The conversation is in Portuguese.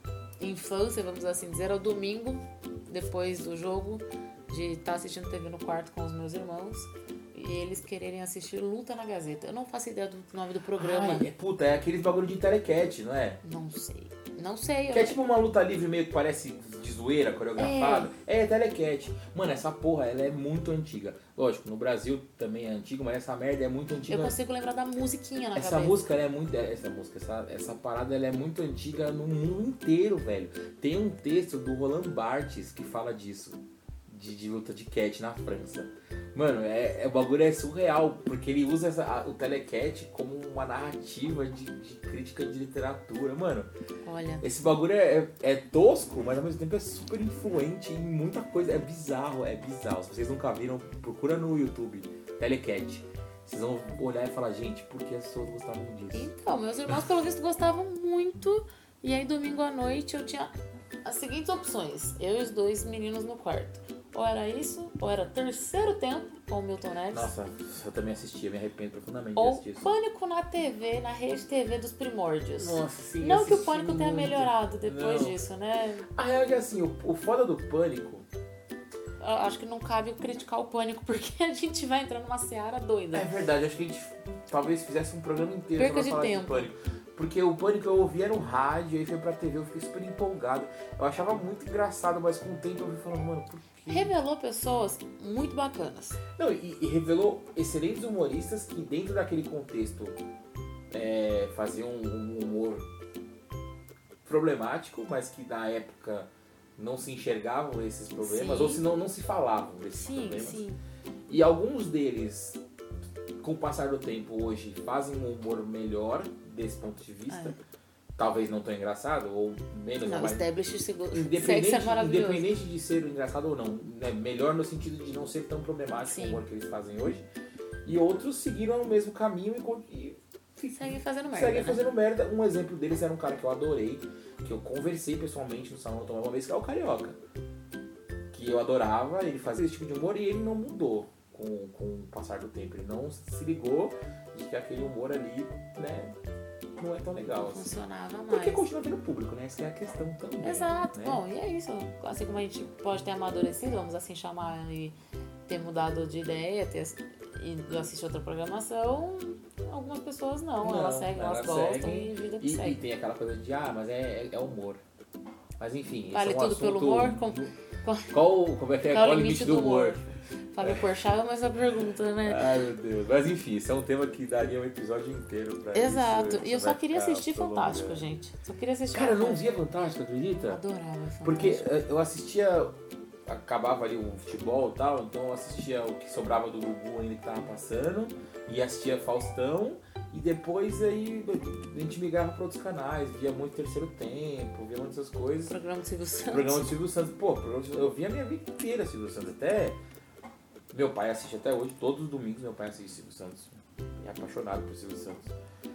infância, vamos assim dizer, era o domingo, depois do jogo, de estar assistindo TV no quarto com os meus irmãos. E eles quererem assistir Luta na Gazeta. Eu não faço ideia do nome do programa. Ai, é, puta, é aqueles bagulho de telecat, não é? Não sei. Não sei. Eu... Que é tipo uma luta livre meio que parece de zoeira, coreografada. É, telecat. Mano, essa porra, ela é muito antiga. Lógico, no Brasil também é antigo, mas essa merda é muito Eu antiga. consigo lembrar da musiquinha na Essa cabeça. música, ela é muito. é, Essa música, essa, essa parada ela é muito antiga no mundo inteiro, velho. Tem um texto do Roland Barthes que fala disso. De, de luta de cat na França. Mano, é, é- o bagulho é surreal, porque ele usa essa- a- o telecat como uma narrativa de, de crítica de literatura. Mano, Olha. esse bagulho é, é- é tosco, mas ao mesmo tempo é super influente em muita coisa. É bizarro, é bizarro. Se vocês nunca viram, procura no YouTube, Telecat. Vocês vão olhar e falar, gente, por que as pessoas gostavam disso? Então, meus irmãos, pelo visto, gostavam muito. E aí, domingo à noite, eu tinha as seguintes opções. Eu e os dois meninos no quarto. ou era isso, ou era Terceiro Tempo com o Milton Neves, Nossa, eu também assistia, me arrependo profundamente de ou assistir isso. Pânico na TV, na rede TV dos primórdios. Nossa, sim, Não que o assisti pânico tenha muito. melhorado depois Não. disso, né? A real é que assim, o, o foda do pânico Eu Acho que não cabe criticar o pânico, porque a gente vai entrar numa seara doida. É verdade, acho que a gente talvez fizesse um programa inteiro né? Perca pra de falar tempo. de pânico. Porque o pânico eu ouvia no rádio, aí foi pra TV, eu fiquei super empolgado. Eu achava muito engraçado, mas com o tempo eu fui falando, mano, por quê? Revelou pessoas muito bacanas. Não, e, e revelou excelentes humoristas que dentro daquele contexto é, faziam um humor problemático, mas que na época não se enxergavam esses problemas, Sim. ou se não, não se falavam desses Sim, problemas. sim. E alguns deles, com o passar do tempo hoje, fazem um humor melhor desse ponto de vista. Talvez não tão engraçado, ou menos, É. Não, mas Establish seguro. independente, Sexo é maravilhoso. independente de ser engraçado ou não, né? melhor no sentido de não ser tão problemático Sim. o humor que eles fazem hoje. E outros seguiram o mesmo caminho e, con- e Segue fazendo merda. seguem né? fazendo merda. Um exemplo deles era um cara que eu adorei, que eu conversei pessoalmente no salão do automóvel uma vez, que é o Carioca. Que eu adorava, ele fazia esse tipo de humor e ele não mudou com, com o passar do tempo. Ele não se ligou de que aquele humor ali, né, não é tão legal. Não assim. funcionava mais. Porque continua tendo público, né? Essa é a questão também. Exato. né? Bom, e é isso. Assim como a gente pode ter amadurecido, vamos assim chamar, e ter mudado de ideia, ter ass- e assistir outra programação, algumas pessoas não. Não, então elas seguem, elas, elas gostam seguem e vida que E, e segue. tem aquela coisa de, ah, mas é, é- é humor. Mas enfim, esse Vale é um tudo pelo assunto- humor? Com- com- Qual, como é que é? Qual, o limite do humor? Fábio Porchat é mais uma pergunta, né? Ai, meu Deus. Mas enfim, isso é um tema que daria um episódio inteiro pra isso. Exato. Isso E eu só vai queria ficar assistir prolongando. Fantástico, gente. Só queria assistir Cara, eu não Fantástico. via Fantástico, acredita? Adorava Fantástico. Porque eh, eu assistia, acabava ali o futebol e tal, então eu assistia o que sobrava do Gugu ainda que tava passando, e assistia Faustão, e depois aí a gente migrava pra outros canais, via muito Terceiro Tempo, via muitas essas coisas. Programa do Silvio Santos. Programa do Silvio Santos. Pô, programa do Silvio- eu vi a minha vida inteira Silvio Santos. Até meu pai assiste até hoje, todos os domingos meu pai assiste Silvio Santos. É apaixonado por Silvio Santos.